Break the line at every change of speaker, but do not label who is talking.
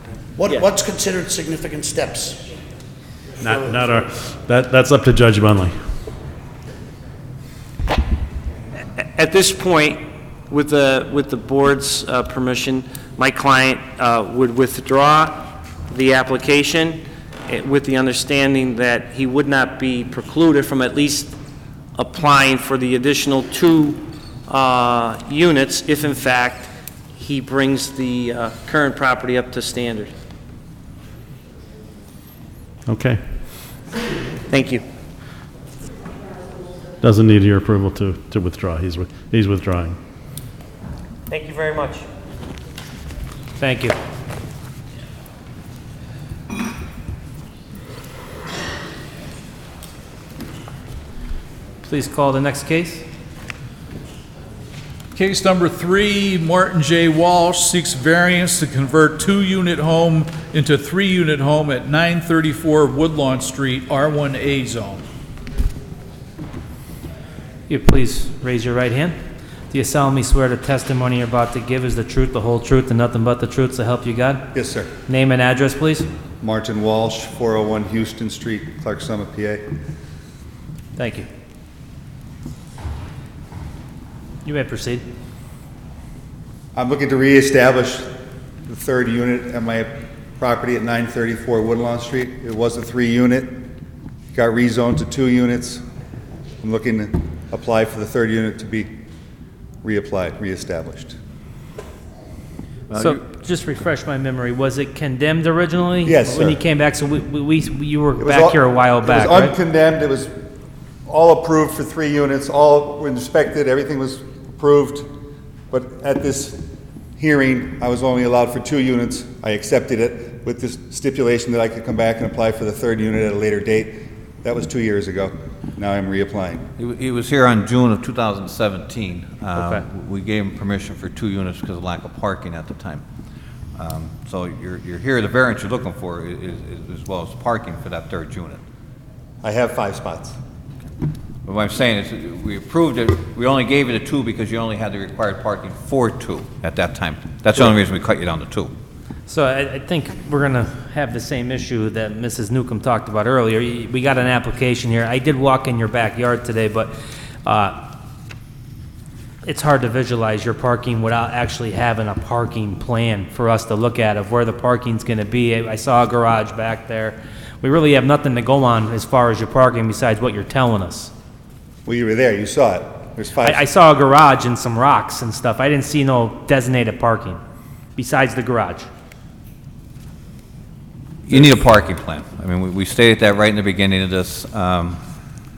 What,
Yeah.
what's considered significant steps?
Not, not our, that, that's up to Judge Bunley.
At this point, with the, with the board's uh, permission, my client uh, would withdraw the application eh, with the understanding that he would not be precluded from at least applying for the additional two uh, units if in fact he brings the uh, current property up to standard.
Okay.
Thank you.
Doesn't need your approval to, to withdraw. He's, with- he's withdrawing.
Thank you very much.
Thank you. Please call the next case.
Case number three, Martin J. Walsh seeks variance to convert two-unit home into three-unit home at 934 Woodlawn Street, R1A zone.
You please raise your right hand. Do you solemnly swear the testimony you're about to give is the truth, the whole truth, and nothing but the truth, so help you God?
Yes, sir.
Name and address, please.
Martin Walsh, 401 Houston Street, Clark Summit, PA.
Thank you. You may proceed.
I'm looking to reestablish the third unit at my property at 934 Woodlawn Street. It was a three-unit, got rezoned to two units. I'm looking to apply for the third unit to be reapplied, reestablished. Uh,
So, just refresh my memory, was it condemned originally?
Yes,
When
sir.
you came back, so we, we, we- you were
It was
back
all-
here a while back,
It was
right?
uncondemned, it was all approved for three units, all were inspected, everything was approved, but at this hearing, I was only allowed for two units. I accepted it with this stipulation that I could come back and apply for the third unit at a later date. That was two years ago. Now I'm reapplying.
He wa- He was here on June of 2017. Uh,
Okay.
We gave him permission for two units because of lack of parking at the time. Um, So you're you're here, the variance you're looking for i- is is- as well as parking for that third unit.
I have five spots.
But what I'm saying is, that we approved it, we only gave you the two because you only had the required parking for two at that time. That's the only reason we cut you down to two.
So I, I think we're gonna have the same issue that Mrs. Newcomb talked about earlier. Y- We got an application here. I did walk in your backyard today, but, uh, it's hard to visualize your parking without actually having a parking plan for us to look at of where the parking's gonna be. I I saw a garage back there. We really have nothing to go on as far as your parking besides what you're telling us.
Well, you were there, you saw it. There's
I, I
five.
saw a garage and some rocks and stuff. I didn't see no designated parking besides the garage.
You need a parking plan. I mean, we- we stated that right in the beginning of this. Um,